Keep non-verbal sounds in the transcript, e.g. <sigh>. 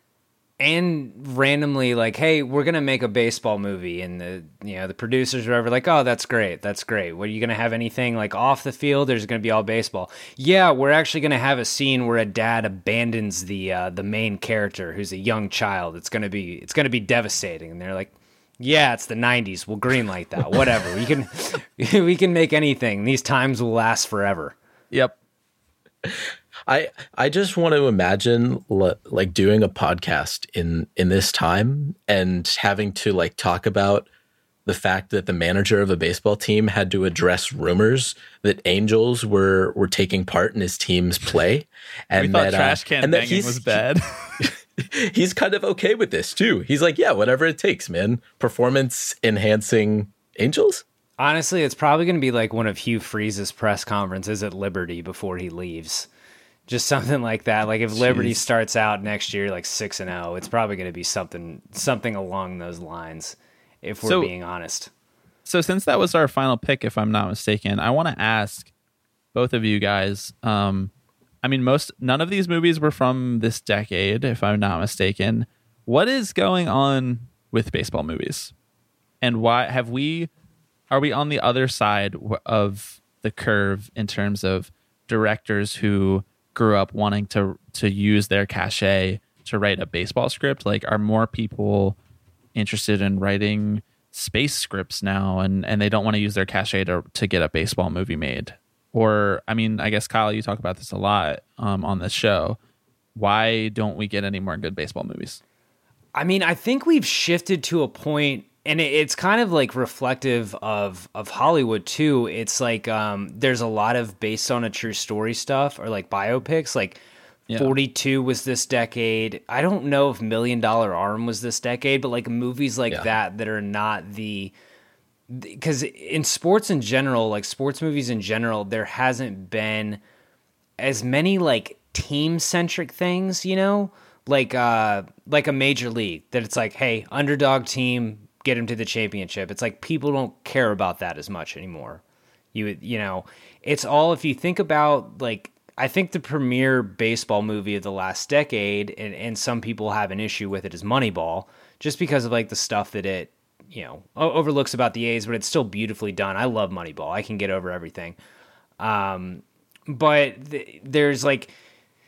and randomly like hey we're gonna make a baseball movie and the you know the producers are ever like oh that's great that's great. What are you gonna have anything like off the field there's gonna be all baseball? Yeah we're actually gonna have a scene where a dad abandons the uh, the main character who's a young child. It's gonna be it's gonna be devastating. And they're like yeah it's the 90s we'll green like that. Whatever. We can <laughs> we can make anything. These times will last forever. Yep I I just want to imagine like doing a podcast in in this time and having to like talk about the fact that the manager of a baseball team had to address rumors that Angels were were taking part in his team's play, <laughs> and we that trash can uh, and that he's, was bad. <laughs> he's kind of okay with this too. He's like, yeah, whatever it takes, man. Performance enhancing Angels. Honestly, it's probably going to be like one of Hugh Freeze's press conferences at Liberty before he leaves just something like that. Like if Jeez. Liberty starts out next year like six and zero, it's probably going to be something something along those lines. If we're so, being honest. So since that was our final pick, if I'm not mistaken, I want to ask both of you guys. Um, I mean, most none of these movies were from this decade, if I'm not mistaken. What is going on with baseball movies, and why have we? Are we on the other side of the curve in terms of directors who grew up wanting to to use their cachet to write a baseball script like are more people interested in writing space scripts now and and they don't want to use their cachet to to get a baseball movie made? Or i mean i guess kyle you talk about this a lot um, on this show. Why don't we get any more good baseball movies? I mean i think we've shifted to a point and it's kind of like reflective of of Hollywood too. It's like um, there's a lot of based on a true story stuff or like biopics. Like yeah. 42 was this decade. I don't know if Million Dollar Arm was this decade, but like movies like yeah. that that are not the because in sports in general, like sports movies in general, there hasn't been as many like team centric things, you know, like uh like a major league that it's like, hey, underdog team get him to the championship. It's like people don't care about that as much anymore. You you know, it's all if you think about like I think the premier baseball movie of the last decade, and, and some people have an issue with it, is Moneyball, just because of like the stuff that it you know overlooks about the A's, but it's still beautifully done. I love Moneyball. I can get over everything. Um, but th- there's like